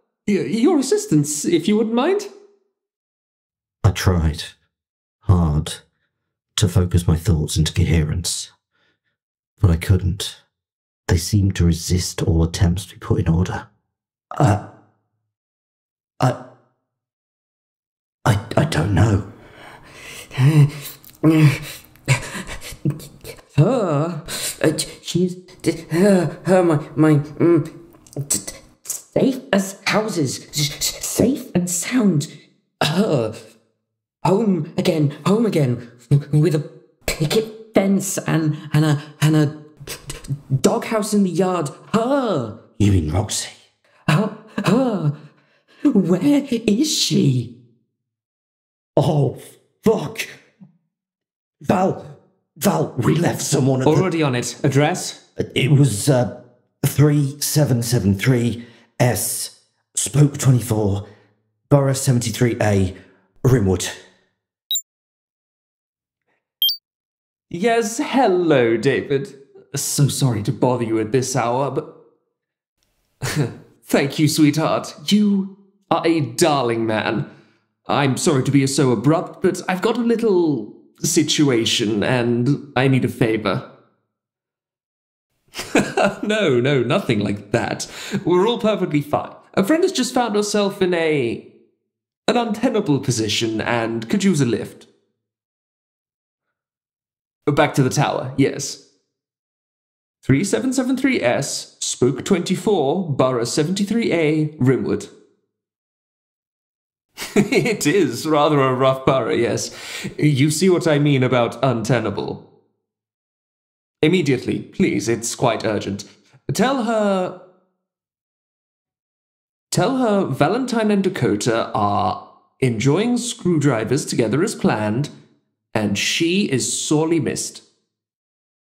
your assistance, if you wouldn't mind? I tried, hard, to focus my thoughts into coherence. But I couldn't. They seemed to resist all attempts to be put in order. Uh, I, I, I don't know. Her, uh, she's her, her, my, my, mm, safe as houses, safe and sound. Her, home again, home again, with a picket fence and and a and a doghouse in the yard. Her. You mean Roxy? Her, her. Where is she? Oh, fuck! Val, Val, we left someone at Already on it. Address? It was, uh, 3773S, Spoke 24, Borough 73A, Rimwood. Yes, hello, David. So sorry to bother you at this hour, but. Thank you, sweetheart. You are a darling man. I'm sorry to be so abrupt, but I've got a little situation and I need a favor. no, no, nothing like that. We're all perfectly fine. A friend has just found herself in a. an untenable position and could use a lift. Back to the tower, yes. 3773S, Spoke 24, Borough 73A, Rimwood. it is rather a rough borough, yes. You see what I mean about untenable. Immediately, please, it's quite urgent. Tell her. Tell her Valentine and Dakota are enjoying screwdrivers together as planned, and she is sorely missed.